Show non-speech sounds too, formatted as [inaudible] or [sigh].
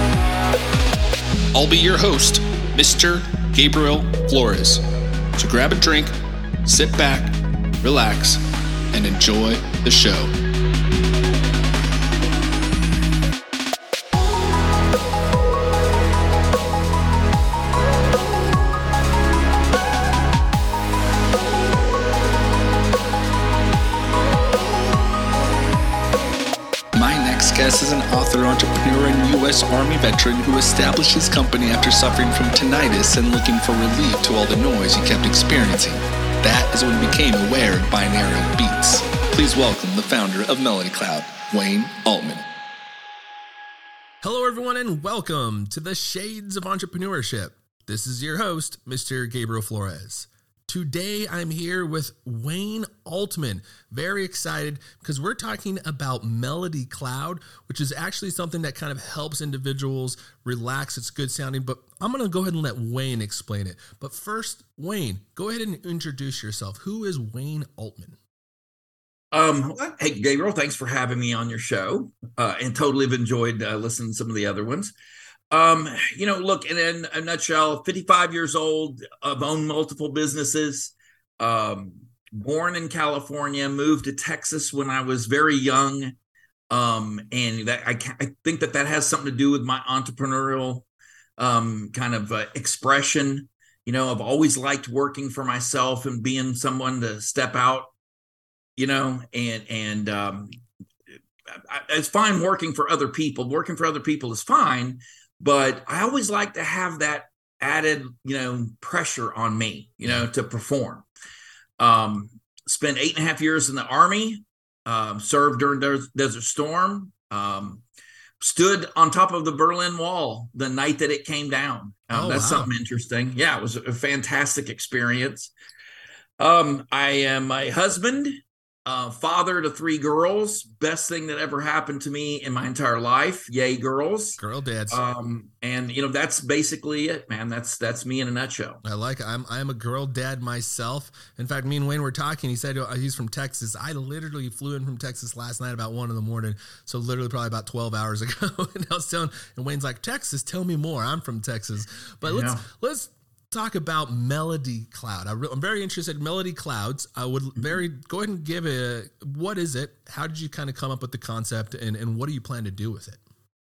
I'll be your host, Mr. Gabriel Flores. So grab a drink, sit back, relax, and enjoy the show. Army veteran who established his company after suffering from tinnitus and looking for relief to all the noise he kept experiencing. That is when he became aware of binaural beats. Please welcome the founder of Melody Cloud, Wayne Altman. Hello, everyone, and welcome to the Shades of Entrepreneurship. This is your host, Mr. Gabriel Flores. Today, I'm here with Wayne Altman. Very excited because we're talking about Melody Cloud, which is actually something that kind of helps individuals relax. It's good sounding, but I'm going to go ahead and let Wayne explain it. But first, Wayne, go ahead and introduce yourself. Who is Wayne Altman? Um, hey, Gabriel, thanks for having me on your show, uh, and totally have enjoyed uh, listening to some of the other ones. Um, you know, look, in, in a nutshell, 55 years old, I've owned multiple businesses. Um, born in California, moved to Texas when I was very young, um, and that I, I think that that has something to do with my entrepreneurial um, kind of uh, expression. You know, I've always liked working for myself and being someone to step out you know, and and um, it's fine working for other people. Working for other people is fine, but I always like to have that added, you know, pressure on me, you know, to perform. Um, spent eight and a half years in the army, um, served during Desert Storm, um, stood on top of the Berlin Wall the night that it came down. Um, Oh, that's wow. something interesting. Yeah, it was a fantastic experience. Um, I am a husband, uh, father to three girls. Best thing that ever happened to me in my entire life. Yay, girls! Girl dads. Um, and you know that's basically it, man. That's that's me in a nutshell. I like it. I'm I'm a girl dad myself. In fact, me and Wayne were talking. He said uh, he's from Texas. I literally flew in from Texas last night about one in the morning. So literally probably about 12 hours [laughs] ago. and I was telling and Wayne's like, Texas, tell me more. I'm from Texas. But let's Yeah. let's talk about Melody Cloud. I re- I'm very interested in Melody Clouds. I would very go ahead and give a what is it? How did you kind of come up with the concept and, and what do you plan to do with it?